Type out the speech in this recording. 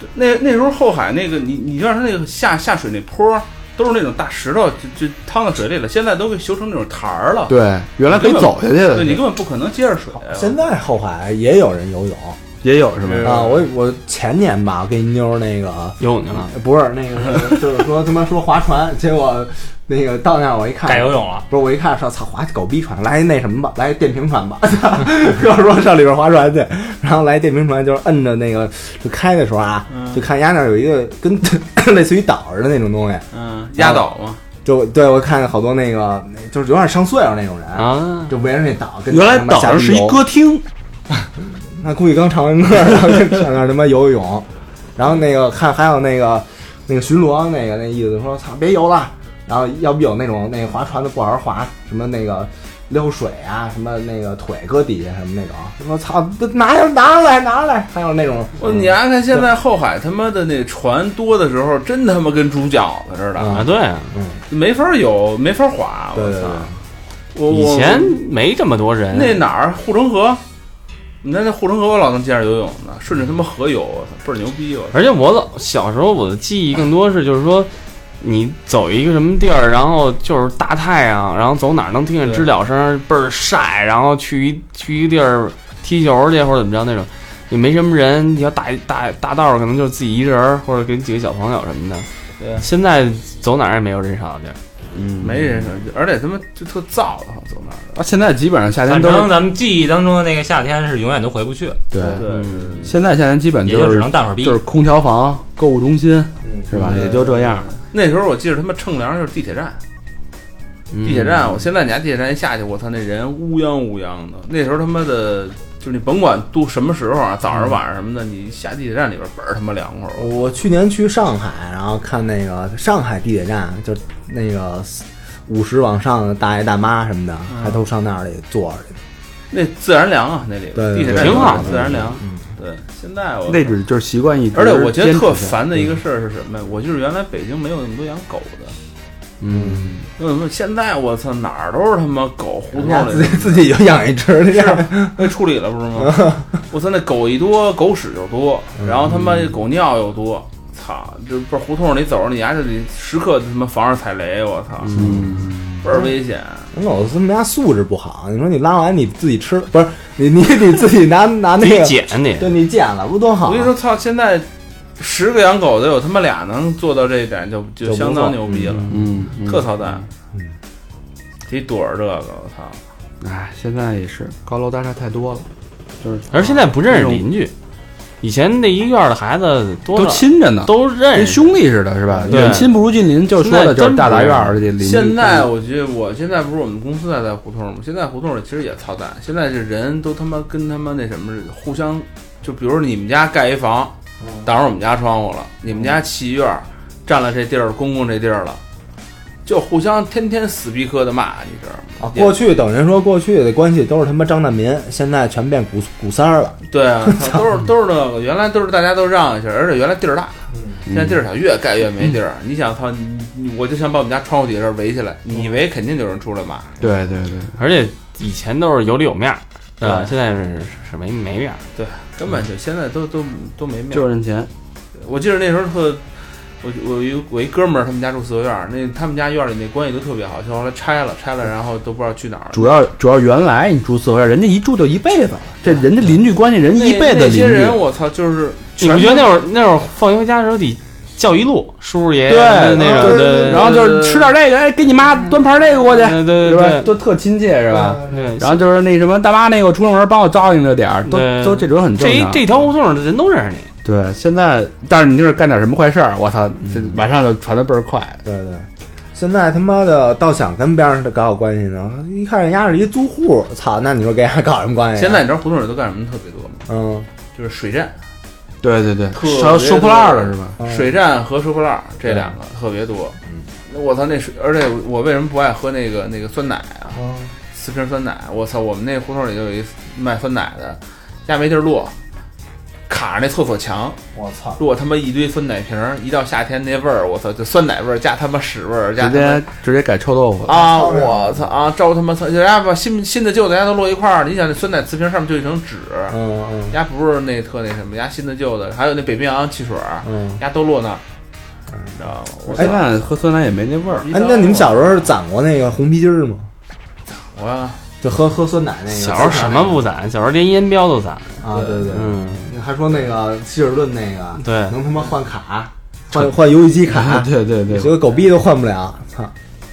那那时候后海那个你你让它那个下下水那坡儿都是那种大石头，就就趟到水里了，现在都给修成那种台儿了，对，原来可以走下去对你的，根本不可能接着水。啊现在后海也有人游泳也有是对吗？啊！我我前年吧，我跟妞儿那个游泳去了。不是那个是，就是说他妈说划船，结果那个到那儿我一看改游泳了。不是我一看说操划狗逼船，来那什么吧，来电瓶船吧， 跟我说上里边划船去，然后来电瓶船就是摁着那个就开的时候啊，嗯就看压那儿有一个跟 类似于岛似的那种东西，嗯，压倒嘛，就对我看好多那个就是有点上岁数那种人，啊，就围着那岛跟嗯原来他妈岛下上去是一游歌厅，那估计刚唱完歌，然后就上那儿他妈游游泳，然后那个看还有那个那个巡逻那个那意思说操别游了，然后要不有那种那个划船的不好好划，什么那个撩水啊，什么那个腿搁底下什么那种，说操拿上拿上来拿上来，还有那种我你看看现在后海他妈的那船多的时候，真他妈跟猪饺子似的，啊，对啊，嗯没法游，没法划。对我对操！对，我以我前没这么多人。那哪儿护城河，你看那护城河我老能见着游泳的，顺着他妈河游，我操，倍儿牛逼！我操而且我老小时候我的记忆更多是就是说，你走一个什么地儿，然后就是大太阳，然后走哪儿能听见知了声，倍儿晒，然后去一去一地儿踢球去或者怎么着那种，也没什么人，你要大大大道儿可能就是自己一人儿或者跟几个小朋友什么的。对现在走哪儿也没有人少的地儿。嗯，没人上去，而且他妈就特燥，我操，走那儿的。啊，现在基本上夏天反都是正咱们记忆当中的那个夏天是永远都回不去，对，对，现在夏天基本也就就是只能淡会儿逼就。是空调房、购物中心嗯，是吧？嗯也就这样。那时候我记得他妈乘凉就是地铁站，嗯地铁站，我现在你家地铁站一下去，我操，那人乌泱乌泱的。那时候他妈的，就是你甭管都什么时候啊，早上晚上什么的，你下地铁站里边本儿他妈凉快儿。我去年去上海，然后看那个上海地铁站，就那个五十往上的大爷大妈什么的，嗯还都上那里坐着去。那自然凉啊，那里边对地铁站挺好自然凉嗯。对，现在我位置就是习惯一直嗯而且我觉得坚持特下来烦的一个事儿是什么呀？我就是原来北京没有那么多养狗的，嗯，嗯，现在我操哪儿都是他妈狗，胡人同家自里己自己就养一只，这样被处理了不是吗？我操，那狗一多，狗屎就多，然后他妈狗尿又多，操，这不是胡同里走着，你丫就得时刻他妈防着踩雷，我操，倍儿危险。老子他们家素质不好。你说你拉完你自己吃，不是你你得自己拿拿自那己个，捡你。对你捡了不多好我啊跟你？说，操，现在十个养狗的有他妈俩能做到这一点，就就就不相错当牛逼了，嗯，嗯特操蛋。得躲着这个，我操。哎，现在也是高楼大厦太多了，就是而现在不认识邻居，以前那一院儿的孩子多都少亲着呢，都认跟识，兄弟似的，是吧？对远亲不如近邻，就说的就是大杂院儿的邻居。嗯现在我觉得，我现在不是我们公司还在胡同吗？现在胡同里其实也操蛋，现在这人都他妈跟他妈那什么似的，互相就比如你们家盖一房，嗯挡着我们家窗户了，你们家砌院儿占了这地儿，公公这地儿了，就互相天天死逼磕的骂，你知道啊吗？过去等于说过去的关系都是他妈张大民，现在全变古古三儿了。对啊，操都是都是那个，原来都是大家都让一下，而且原来地儿大，嗯现在地儿小，越盖越没地儿。你想操，你你我就想把我们家窗户底下这儿围起来，你围肯定有人出来骂。对对对，而且以前都是有里有面儿，对吧？对现在是是没没面儿。对，根本就嗯现在都都都没面儿。就是认钱。我记得那时候特，我我有我一哥们儿，他们家住四合院儿，那他们家院儿里那关系都特别好，就后来拆了，拆了，然后都不知道去哪儿了。主要主要原来你住四合院，人家一住就一辈子了，这人家邻居关系，人嗯那家一辈子那邻居些。人，我操，就是你不觉得那会儿那会儿放学回家的时候得叫一路叔叔爷爷对那对种，对，然后呃就是吃点这个，哎，给你妈端盘这个过去，啊嗯对对是吧？对都特亲切，是吧？对然后就是那什么大妈那个出了门帮我照应着点儿，都对都这种很这正一常。这条胡同儿的人都认识你，对，现在但是你就是干点什么坏事儿，我操，这晚上就传的倍儿快。对对，现在他妈的倒想跟边上的搞好关系呢，一看人家是一租户，操，那你说跟人家搞什么关系啊？现在你知道胡同里都干什么特别多吗？嗯，就是水站，对对对，特烧别收破多烂儿了是吧？嗯水站和收破烂儿这两个特别多。那我操，那水，而且我为什么不爱喝那个那个酸奶啊？四瓶酸奶，我操，我们那胡同里就有一卖酸奶的，家没地儿落，卡着那厕所墙。我操，如果他妈一堆酸奶瓶儿，一到夏天那味儿，我操，就酸奶味儿加他妈屎味儿加直他妈接直接改臭豆腐。啊，我操啊，招他妈操，人家把新新的旧的人家都摞一块儿，你想那酸奶瓷瓶上面就一层纸，嗯人嗯家不是那特那什么，人家新的旧的，还有那北冰洋汽水儿，嗯人。家都摞那儿，你知道吗？我操哎，那喝酸奶也没那味儿。哎，那你们小时候攒过那个红皮筋儿吗？我呀就喝喝酸奶那个。小时候什么不攒，小时候连烟标都攒，啊？对对，嗯，你还说那个希尔顿那个，对能他妈换卡，换换游戏机啊，卡， 对对对有，些狗逼都换不了。操，